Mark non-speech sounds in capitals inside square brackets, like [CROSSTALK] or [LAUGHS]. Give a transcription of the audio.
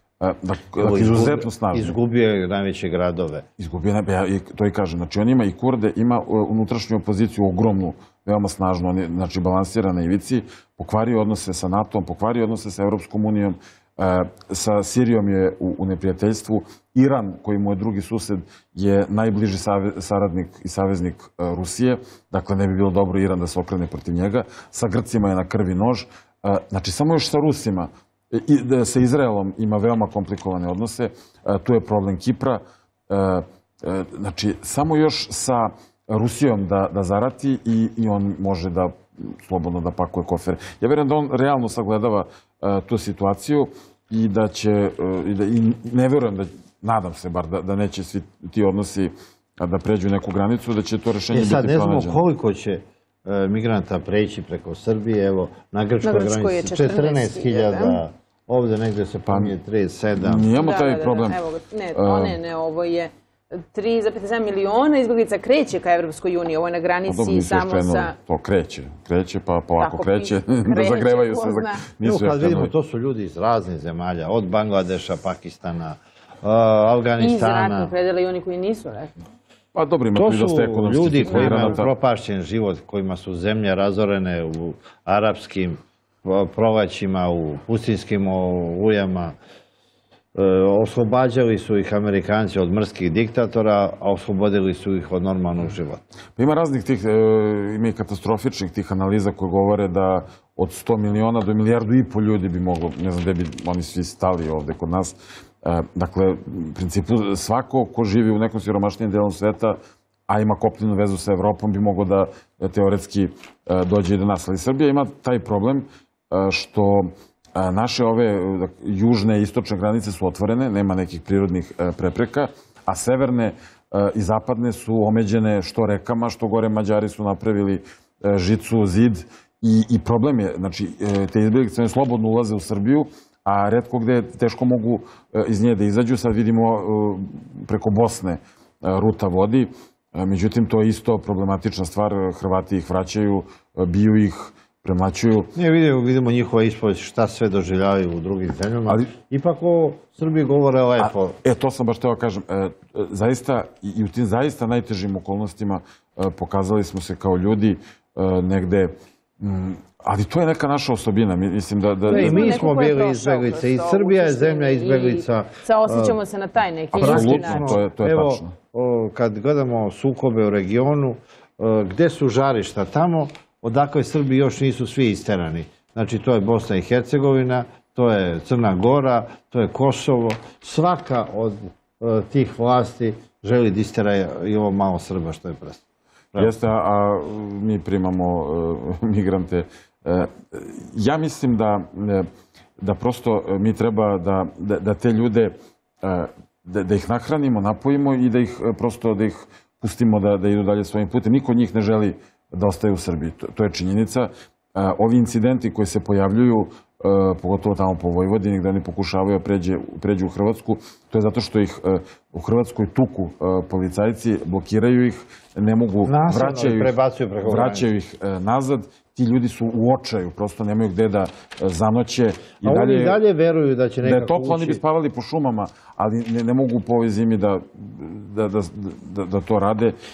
E, Dakle, dakle, izuzetno snažni. Izgubio je najveće gradove. Izgubio, ne, ja i to i kažem. Znači, on ima i kurde, ima e, unutrašnju opoziciju ogromnu, veoma snažnu, on je, znači, balansira na ivici, pokvario odnose sa NATO-om, pokvario odnose sa Europskom unijom, e, sa Sirijom je u, u neprijateljstvu. Iran, koji mu je drugi sused, je najbliži save- saradnik i saveznik e, Rusije. Dakle, ne bi bilo dobro Iran da se okrene protiv njega. Sa Grcima je na krvi nož. E, znači, samo još sa Rusima i da sa Izraelom ima veoma komplikovane odnose. E, tu je problem Kipra. E, e, znači, samo još sa Rusijom da, da zarati i, i on može da slobodno da pakuje kofere. Ja verujem da on realno sagledava e, tu situaciju i da će, e, i, da, i ne verujem da, nadam se bar, da, da neće svi ti odnosi a, da pređu neku granicu, da će to rešenje E sad biti ne znamo pronađeno. koliko će e, migranta preći preko Srbije. Evo, na grčkoj granici 14.000 14.000. ovde negde se pominje 37. Mi imamo Da, taj da, da, problem. Evo, ne, to ne, ne, ovo je 3,7 miliona izbjeglica kreće ka Evropskoj uniji. Ovo je na dobro, granici nisu još samo krenuli. sa... To kreće. Kreće, pa polako Tako kreće. [LAUGHS] da Kreće, zagrevaju se. zna. Za... Evo Nisu kad vidimo, to su ljudi iz raznih zemalja, od Bangladeša, Pakistana, uh, I iz ratnih Afganistana. predela i oni koji nisu ratni. Pa dobro, ima To tu dosta ekonomskih ljudi koji imaju propašćen život, kojima su zemlje razorene u arapskim pro- provaćima, u pustinskim olujama. E, oslobađali su ih Amerikanci od mrskih diktatora, a oslobodili su ih od normalnog života. Ima raznih tih, e, ima i katastrofičnih tih analiza koje govore da od 100 miliona do milijardu i po ljudi bi moglo, ne znam gde bi oni svi stali ovde kod nas. E, dakle, u principu svako ko živi u nekom siromašnijem delom sveta, a ima kopnenu vezu sa Evropom, bi mogao da teoretski dođe i do nas. Ali Srbija ima taj problem što naše ove e, južne i istočne granice su otvorene, nema nekih prirodnih e, prepreka, a severne e, i zapadne su omeđene što rekama, što gore Mađari su napravili žicu, zid i, i problem je, znači, te izbjeglice one slobodno ulaze u Srbiju, a redko gde teško mogu iz nje da izađu. Sad vidimo preko Bosne ruta vodi, međutim to je isto problematična stvar, Hrvati ih vraćaju, biju ih, premlaćuju. Ne, vidimo, vidimo njihove ispovesti šta sve doživljavaju u drugim zemljama. Ali- Ipak o Srbiji govore lepo. E, to sam baš teo kažem. E, e, zaista, i, u tim zaista najtežim okolnostima e, pokazali smo se kao ljudi e, negde, mm, ali to je neka naša osobina. Mi- Mislim da... da, Ne, i da- mi smo bili izbeglice i Srbija je zemlja izbeglica. Saosjećamo se na taj neki ljudski Apsolutno, način. to je, to je Evo, tačno. o, kad gledamo sukobe u regionu, e, gde su žarišta tamo, odakle Srbi još nisu svi isterani. Znači, to je Bosna i Hercegovina, to je Crna Gora, to je Kosovo. Svaka od e, tih vlasti želi da istera i ovo malo Srba što je presto. Jeste, a, mi primamo e, [LAUGHS] migrante. E, ja mislim da, da prosto mi treba da, da, da te ljude, da, da ih nahranimo, napojimo i da ih prosto da ih pustimo da, da idu dalje svojim putem. Niko od njih ne želi da ostaje u Srbiji. To, to je činjenica. E, Ovi incidenti koji se pojavljuju, e, pogotovo tamo po Vojvodini, gde oni pokušavaju da pređe, pređu u Hrvatsku, to je zato što ih e, u Hrvatskoj tuku policajci, blokiraju ih, ne mogu, Nasilno vraćaju prebacuju preko vraćaju ih nazad. Ti ljudi su u očaju, prosto nemaju gde da zanoće. I A oni dalje, i dalje veruju da će da nekako je toplo, oni bi ući. spavali po šumama, ali ne, ne mogu po ovoj zimi da, da, da, da, da to rade.